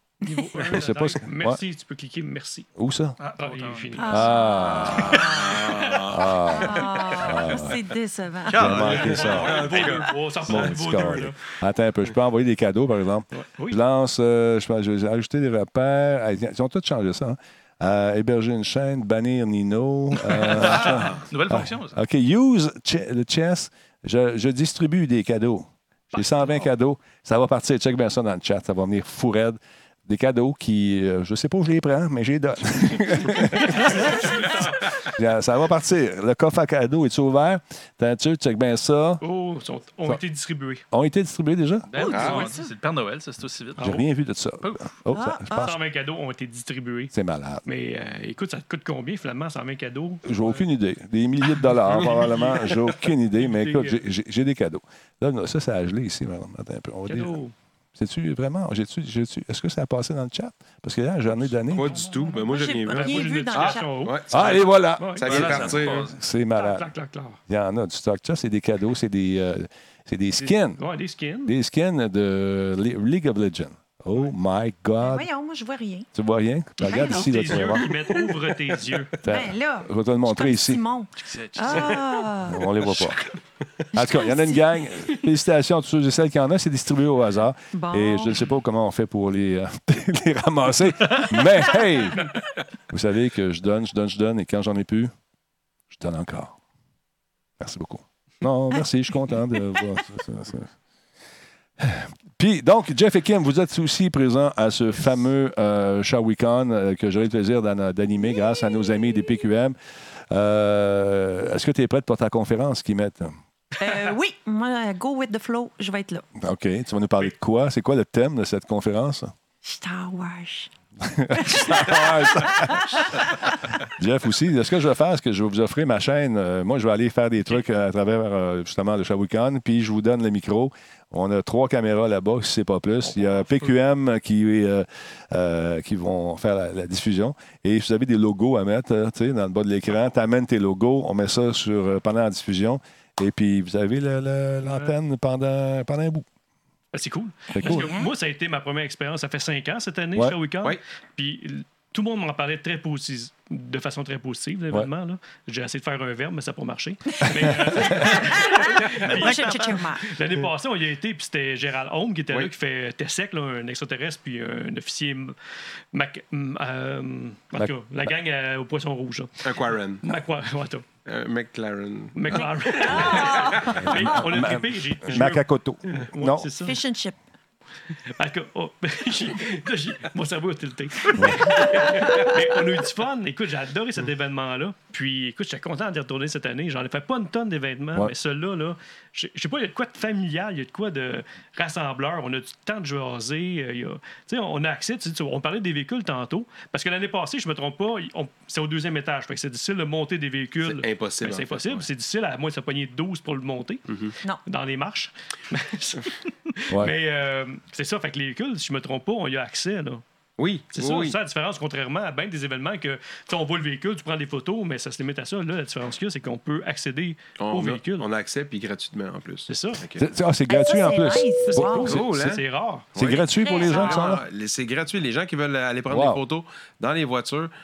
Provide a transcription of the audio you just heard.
Niveau un, Je sais pas attends, ce que- Merci, tu peux cliquer merci. Où ça? Ah, Ah, oh, il est fini. Ah! Ah! Ah, c'est décevant. J'ai manqué ça. Un beau deux. Oh, ça Mon ressemble à un petit beau corps, deux, là. là. Attends un peu, je peux envoyer des cadeaux, par exemple. Oui. Je lance, euh, je pense- je vais ajouter des repères. Ah, Ils ont tous changé ça. hein. Euh, héberger une chaîne, bannir Nino. Euh, attends. Ah, Nouvelle fonction, ça. OK, use che- le chess. Je, je distribue des cadeaux. J'ai 120 cadeaux. Ça va partir. Check bien ça dans le chat. Ça va venir fou raide. Des cadeaux qui, euh, je sais pas où je les prends, mais je les donne. ça va partir. Le coffre à cadeaux est ouvert. T'as-tu? Check bien ça. Oh, ils sont- ont été distribués. Ont été distribués déjà? Ben, Oh, dis ah, donc, ouais. c'est le Père Noël, ça, c'est aussi vite. Ah J'ai rien vu de ça. Ouf. Oh, ça, je pense. 120 Ah, cadeaux ont été distribués. C'est malade. Mais euh, écoute, ça te coûte combien finalement, 120 cadeaux? J'ai aucune idée. Des milliers de dollars, probablement. J'ai aucune idée, mais écoute, j'ai- j'ai j'ai des cadeaux. Là, là, ça, ça a gelé ici. madame. Attends un peu. On va dire- Cadeaux. C'est-tu vraiment? J'ai-tu, j'ai-tu- est-ce que ça a passé dans le chat? Parce que là, j'en ai donné. Pas du tout. Ben, moi, Moi, j'ai j'ai rien pas- vu. Rien Moi, j'ai vu une dans le notification en haut. Ouais. Ah, et voilà! Ouais. Ça vient de partir. hein. C'est Clac, malade. clac, clac, clac. Il y en a du stock. Ça, c'est des cadeaux, c'est des, euh, c'est des skins. Ouais, des skins. Des skins de Le- League of Legends. Oh my God! Voyons, moi, je vois rien. Tu vois rien? Regarde non. ici, là, Tes tu vas yeux voir. qui mettent ouvre tes yeux. Attends, Ben là, Je vais te le montrer je suis comme ici. Simon. C'est- Ah! On les voit pas. En tout cas, il y en a une gang. Félicitations à tous ceux et celles qui en ont. C'est distribué au hasard. Bon. Et je ne sais pas comment on fait pour les, euh, les ramasser. Mais hey! Vous savez que je donne, je donne, je donne. Et quand j'en ai plus, je donne encore. Merci beaucoup. Non, merci. Je suis content de voir ça. ça, ça. Puis, donc, Jeff et Kim, vous êtes aussi présents à ce fameux euh, Shawicon euh, que j'aurai le plaisir d'an- d'animer grâce à nos amis des PQM. Euh, Est-ce que tu es prête pour ta conférence qu'ils mettent? Euh, oui, moi, go with the flow, je vais être là. OK. Tu vas nous parler de quoi? C'est quoi le thème de cette conférence? Star Wars. Ouais, ça- Jeff aussi, ce que je vais faire, c'est que je vais vous offrir ma chaîne. Euh, moi, je vais aller faire des trucs à travers euh, justement le Shawikan, puis je vous donne le micro. On a trois caméras là-bas, si c'est pas plus. Il y a PQM qui, euh, euh, qui vont faire la, la diffusion. Et si vous avez des logos à mettre euh, tu sais, dans le bas de l'écran, tu amènes tes logos, on met ça sur, euh, pendant la diffusion. Et puis, vous avez le- le- l'antenne pendant, pendant un bout. Ah, C'est cool. C'est Parce cool. que moi, ça a été ma première expérience. Ça fait cinq ans cette année, Ouais. chez Weekend. Ouais. Puis l- tout le monde m'en parlait très posi- de façon très positive, l'événement. là. J'ai essayé de faire un verbe, mais ça n'a pas marché. Mais, euh, Moi, je check your mark. L'année passée, on y a été, puis c'était Gérald Holm qui était là, Oui. qui fait Tessec, là, un extraterrestre, puis un officier. m- Mac, m- euh, en tout Mac- cas, la gang euh, au poisson rouge. là. Un Quarren. Macqua- ouais, attends. Un McLaren. McLaren. Mais on a trippé. j'ai- j'ai- Ah. Macacoto. Ouais, non. c'est ça. Fish and chip. En tout cas, oh, j'ai- là, j'ai- mon cerveau a tilté. Mais on a eu du fun. Écoute, j'ai adoré Mm. cet événement-là. Puis, écoute, j'étais content d'y retourner cette année. J'en ai fait pas une tonne d'événements, Ouais. mais celui-là, là, je je sais pas, il y a de quoi de familial, il y a de quoi de rassembleur. On a du temps de jaser. euh, il y a- Tu sais, on a accès. tu sais, tu- on parlait des véhicules tantôt. Parce que l'année passée, je me trompe pas, on- c'est au deuxième étage. Fait que c'est difficile de monter des véhicules. C'est impossible, Ben, C'est en fait, impossible. ouais. Mm-hmm. C'est difficile, à moins de se pogner 12 pour le monter Non. dans les marches. Ouais. Mais euh, c'est ça, fait que les véhicules, si je me trompe pas, on y a accès. là. Oui, C'est oui, ça, oui. c'est ça la différence, contrairement à bien des événements que tu sais, on voit le véhicule, tu prends des photos, mais ça se limite à ça. Là, la différence qu'il y a, c'est qu'on peut accéder au On, a, véhicule. on a accès, puis gratuitement en plus. C'est ça. Fait que- C'est- c'est- ah, c'est gratuit ça, en c'est plus. nice. Ça, C'est Wow. cool, c'est- Cool, hein? c'est- c'est rare. C'est gratuit pour les gens qui sont là. Ah, les- c'est gratuit. Les gens qui veulent aller prendre Wow. des photos dans les voitures,